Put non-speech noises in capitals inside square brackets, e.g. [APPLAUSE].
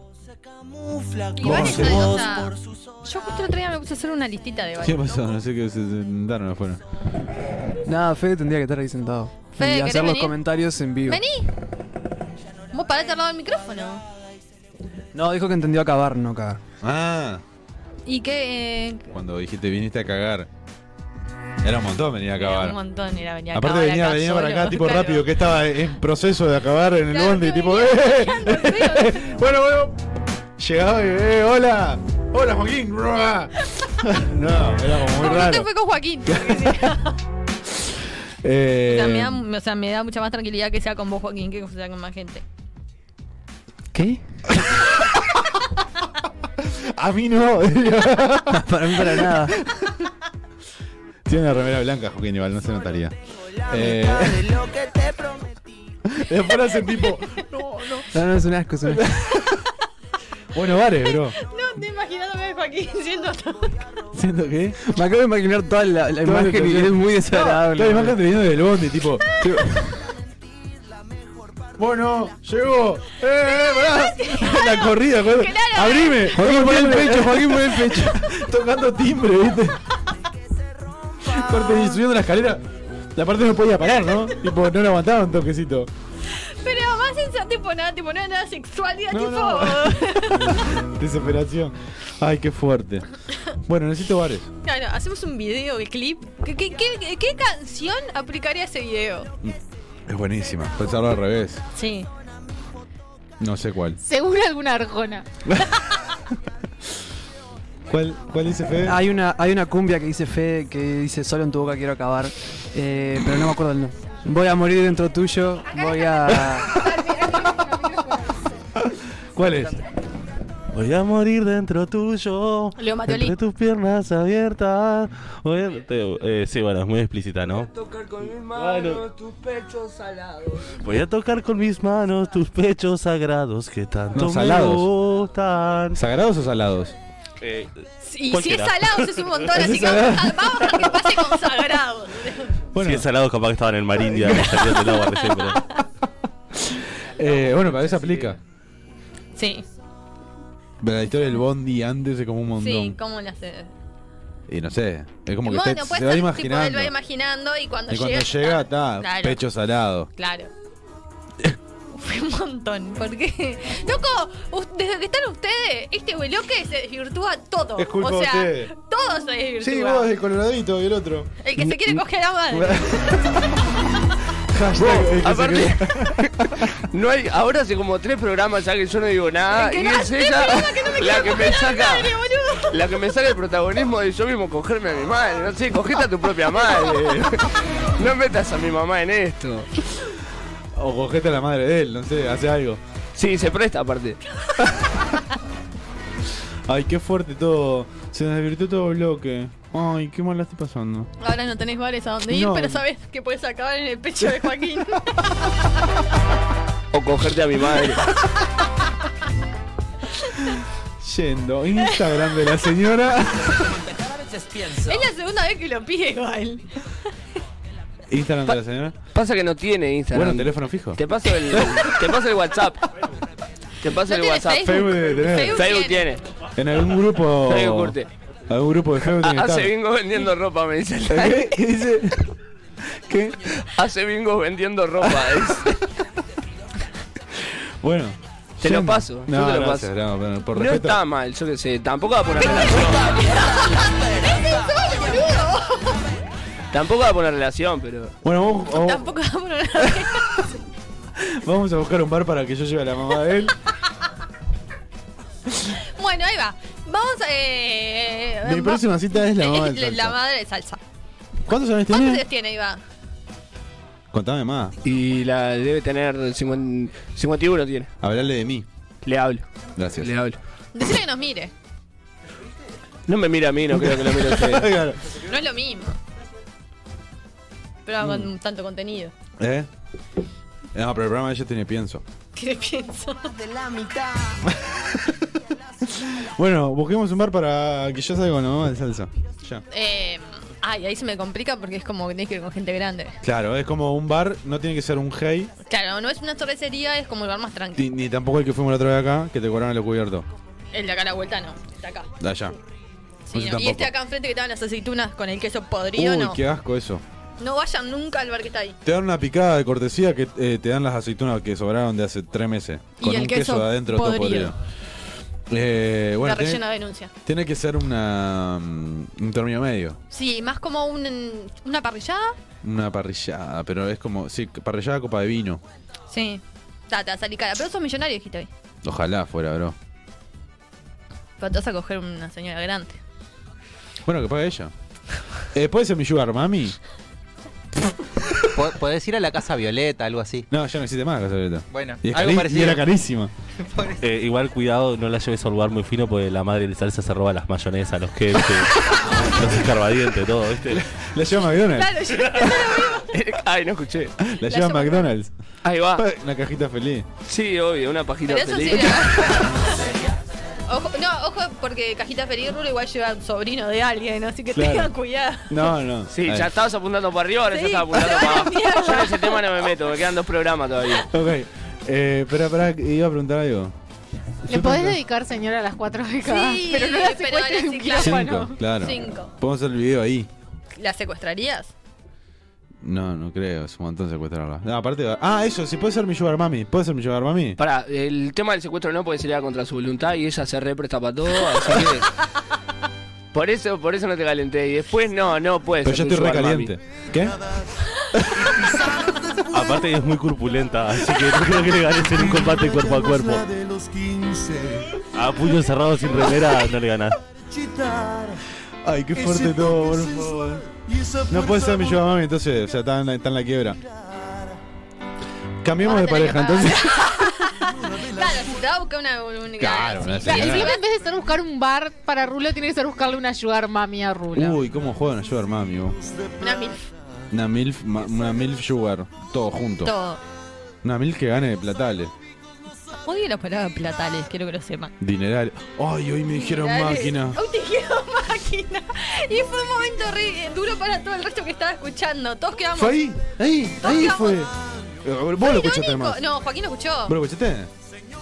Igual ¿Cómo es se- algo, o sea, yo justo el otro día me puse a hacer una listita de ¿Qué bares. pasó? No sé qué se sentaron afuera. Nada, Fede tendría que estar ahí sentado. Fede, y ¿querés hacer los venir? comentarios en vivo. Vení. Vos parate al lado del micrófono. No, dijo que entendió acabar, no cagar. Ah, ¿Y qué? eh, cuando dijiste viniste a cagar. Era un montón venir a un cagar. montón era venir a Aparte cagar venía, acá venía para solo, acá tipo claro. rápido, que estaba en proceso de acabar en el Claro, bondi, que tipo, ¡eh! [LAUGHS] bueno, bueno. Llegaba y, eh, hola. Hola Joaquín. [LAUGHS] Ruah. no, era como muy Por suerte raro. fue con [LAUGHS] Joaquín. Eh, O sea, me da, o sea, me da mucha más tranquilidad que sea con vos, Joaquín, que sea con más gente. ¿Qué? [LAUGHS] A mí no. [LAUGHS] para mí para nada. Tiene una remera blanca, Joaquín, igual, no se notaría. Eh, [LAUGHS] después hacen tipo, No, no, es un asco, es un asco. [LAUGHS] bueno, bares, bro. No, estoy imaginándome a Joaquín [LAUGHS] siendo ¿Siento qué? Me acabo de imaginar toda la, la Toda la imagen y situación. es muy desagradable. No, la imagen te vino del bondi, tipo. tipo, bueno, llegó. ¡Eh, eh, [LAUGHS] pará! La corrida, acuerdo. ¡Abrime! Joaquín, pon el pecho, Joaquín, pon el [LAUGHS] pecho. Tocando timbre, ¿viste? Corte y subiendo la escalera. La parte no podía parar, ¿no? Tipo, no lo aguantaba un toquecito. Pero más sensato, tipo nada, tipo no era nada sexual, era No, tipo. [LAUGHS] Desesperación. Ay, qué fuerte. Bueno, necesito bares. [LAUGHS] Claro, hacemos un video, el clip. ¿Qué, qué, qué- qué canción aplicaría a ese video? Es buenísima. Pensarlo al revés. Sí. No sé cuál. Seguro alguna arjona. ¿Cuál, cuál dice Fede? Hay una, hay una cumbia que dice Fede que dice solo en tu boca quiero acabar. eh, pero no me acuerdo el nombre. Voy a morir dentro tuyo. Voy a. [LAUGHS] ¿Cuál es? Voy a morir dentro tuyo. Leo Mattioli. Entre tus piernas abiertas. Voy a- te- eh, sí, bueno, es muy explícita, ¿no? tocar con mis Bueno. tus pechos salados. Voy a tocar con mis manos tus pechos sagrados que tanto No, me salados. gustan. ¿Sagrados o salados? Y si es Cualquiera. salado, es [LAUGHS] un montón, así es que vamos a, vamos a que pase con sagrado. Si es salado, capaz que estaba en el marín ya [LAUGHS] salió del agua recién, pero- Eh, bueno, para eso aplica. Sí, Pero la historia del Bondi antes es como un montón. sí, ¿cómo lo haces? Y no sé, es como que Bueno, usted puede se ser, va tipo, imaginando. él va imaginando y cuando y cuando llega. llega, está Claro. pecho salado. Claro. [LAUGHS] Fue un montón, porque. [LAUGHS] Loco, us- desde que están ustedes, este bloque se desvirtúa todo. Es culpa o sea, de ustedes. todo se desvirtúa. el coloradito y el otro. El que se quiere coger a madre. [LAUGHS] Hashtag, el que se Aparte, [LAUGHS] no hay, ahora hace como tres programas ya que yo no digo Ah, nada. Es que y no- es es ella verdad que no me la que quiero coger me a mi saca. madre, boludo. la que me saca el protagonismo de yo mismo cogerme a mi madre. No sé, cogete a tu propia [LAUGHS] madre. No metas a mi mamá en esto. [LAUGHS] O cogete a la madre de él, no sé, hace algo. Sí, se presta aparte. Ay, qué fuerte todo. Se nos desvirtió todo el bloque. Ay, qué mal la estoy pasando. Ahora no tenés bares a dónde ir, No. pero sabés que puedes acabar en el pecho [LAUGHS] de Joaquín. O cogerte a mi madre. [LAUGHS] Yendo, Instagram de la señora. Es la segunda vez que lo pide igual. [LAUGHS] Instagram de la señora. Pasa que no tiene Instagram. Bueno, teléfono fijo. Te paso el, te paso el WhatsApp. Te paso No el tiene WhatsApp. Facebook. Facebook debe tener. Facebook, Facebook tiene. En algún grupo. Traigo curte. Algún grupo de Facebook tiene que [LAUGHS] Hace estar. ¿Eh? bingo vendiendo ropa, me dice. ¿Qué? ¿Qué dice? ¿Qué? Hace bingo vendiendo [LAUGHS] ropa. dice. Bueno. Te lo yendo. paso, yo No, te lo gracias, paso. no, pero por No respeto. está mal, yo qué sé. Tampoco va a [LAUGHS] poner relación. Tampoco va a poner relación, pero. Bueno, vamos, vamos- Tampoco [LAUGHS] bueno, vamos a buscar un bar para que yo lleve a la mamá de él. bueno, ahí va. Vamos a. eh, Mi va- próxima cita [LAUGHS] es la mamá del la- la salsa. madre de salsa. ¿Cuántos años ¿Cuántos tiene? años tiene, Iba? Contame más. Y la debe tener 50, 51 tiene. Hablale de mí. Le hablo. Gracias. Le hablo. Decirle que nos mire. No me mira a mí, no creo que lo mire a usted. No es lo mismo. Pero Mm. con tanto contenido. ¿Eh? No, pero el programa de ella tiene pienso. ¿Qué pienso? De la mitad. Bueno, busquemos un bar para que yo salga con la mamá de salsa. Ya. Eh, ay, ahí se me complica porque es como que tenés que ir con gente grande. Claro, es como un bar, no tiene que ser un hey, Claro, no es una cervecería, es como el bar más tranquilo. ni, ni tampoco el que fuimos la otra vez acá, que te cobraron el cubierto. El de acá a la vuelta no, el de acá. De allá. Ese Sí, no. Y tampoco. este acá enfrente que estaban las aceitunas con el queso podrido, Uy, no. qué asco eso. No vayan nunca al bar que está ahí. Te dan una picada de cortesía que eh, te dan las aceitunas que sobraron de hace tres meses. Y Con el un queso, queso de adentro todo podrido. podrido. Eh, bueno, la rellena tiene, de denuncia. tiene que ser una, mm, un término medio. Sí, más como un- una parrillada. Una parrillada, pero es como, sí, parrillada copa de vino. Sí. Ta, te va a salir cara. Pero sos millonario, hijito. ahí. Ojalá fuera, bro. Pero te vas a coger una señora grande. Bueno, que pague [LAUGHS] ella. Eh, ¿Puede ser mi sugar, mami? Po- Podés ir a la Casa Violeta, algo así. No, ya no existe más la Casa Violeta. Bueno, Y, es algo cari- parecido. y era carísima. Eh, igual cuidado, no la lleves a un lugar muy fino porque la madre de salsa se roba las mayonesas, los quesos, [LAUGHS] los escarbadientes, todo, [LAUGHS] ¿viste? La lleva a McDonald's. [LAUGHS] Ay, no escuché. La lleva a McDonald's. Ah. Ahí va. Una cajita feliz. Sí, obvio, una pajita Pero eso feliz. sí Ojo, no, ojo, porque Cajita Feliz Rulo igual lleva un sobrino de alguien, así que Claro. tengan cuidado. No, no. Sí, Ahí. ya estabas apuntando para arriba, ahora ya Sí, estás [LAUGHS] apuntando para para la abajo. Yo en ese tema no me meto, me quedan dos programas todavía. Ok. Eh, espera, espera, iba a preguntar algo. ¿Le podés dedicar, señora, a las cuatro décadas? Sí, pero no la pero ahora secuestres de un sí, claro. quirófano. Cinco, claro. Cinco. ¿Podemos hacer el video ahí? ¿La secuestrarías? No, no creo. Es un montón secuestrarla. Ah, aparte, ah, eso, si puede ser mi sugar mami. ¿Puede ser mi sugar mami? Pará, el tema del secuestro no porque sería contra su voluntad y ella se represta para todo, así que. Por eso, por eso no te calenté. Y después no, no puedes. Pero yo estoy recaliente. ¿Qué? Aparte es muy corpulenta, así que no creo que le ganes en un combate cuerpo a cuerpo. de los 15. A puño cerrado sin remera no le ganas. Chitar. Ay, qué fuerte Ese todo, toque por sensual favor. y esa No puede fuerza ser mi sugar mami, entonces, o sea, está en la, está en la quiebra. Cambiemos de pareja, entonces. Claro, si te va a buscar una. una- Claro, una sí, O sea, el señora. problema en vez de ser buscar un bar para Rulo, tiene que ser buscarle una ayudar mami a Rulo. Uy, cómo juegan a sugar mami, vos. una milf, Una milf, ma- una milf sugar, todo junto. todo. Una milf que gane de platales. Odio la palabra platales, quiero que lo sepan. Dineral. Ay, hoy me dijeron Platales. máquina. Hoy te dijeron [LAUGHS] máquina. Y fue un momento re- eh, duro para todo el resto que estaba escuchando. Todos quedamos. Fue ahí, ahí, Todos ahí quedamos- fue. Eh, Vos lo escuchaste Co- además. No, Joaquín lo escuchó. ¿Vos lo escuchaste?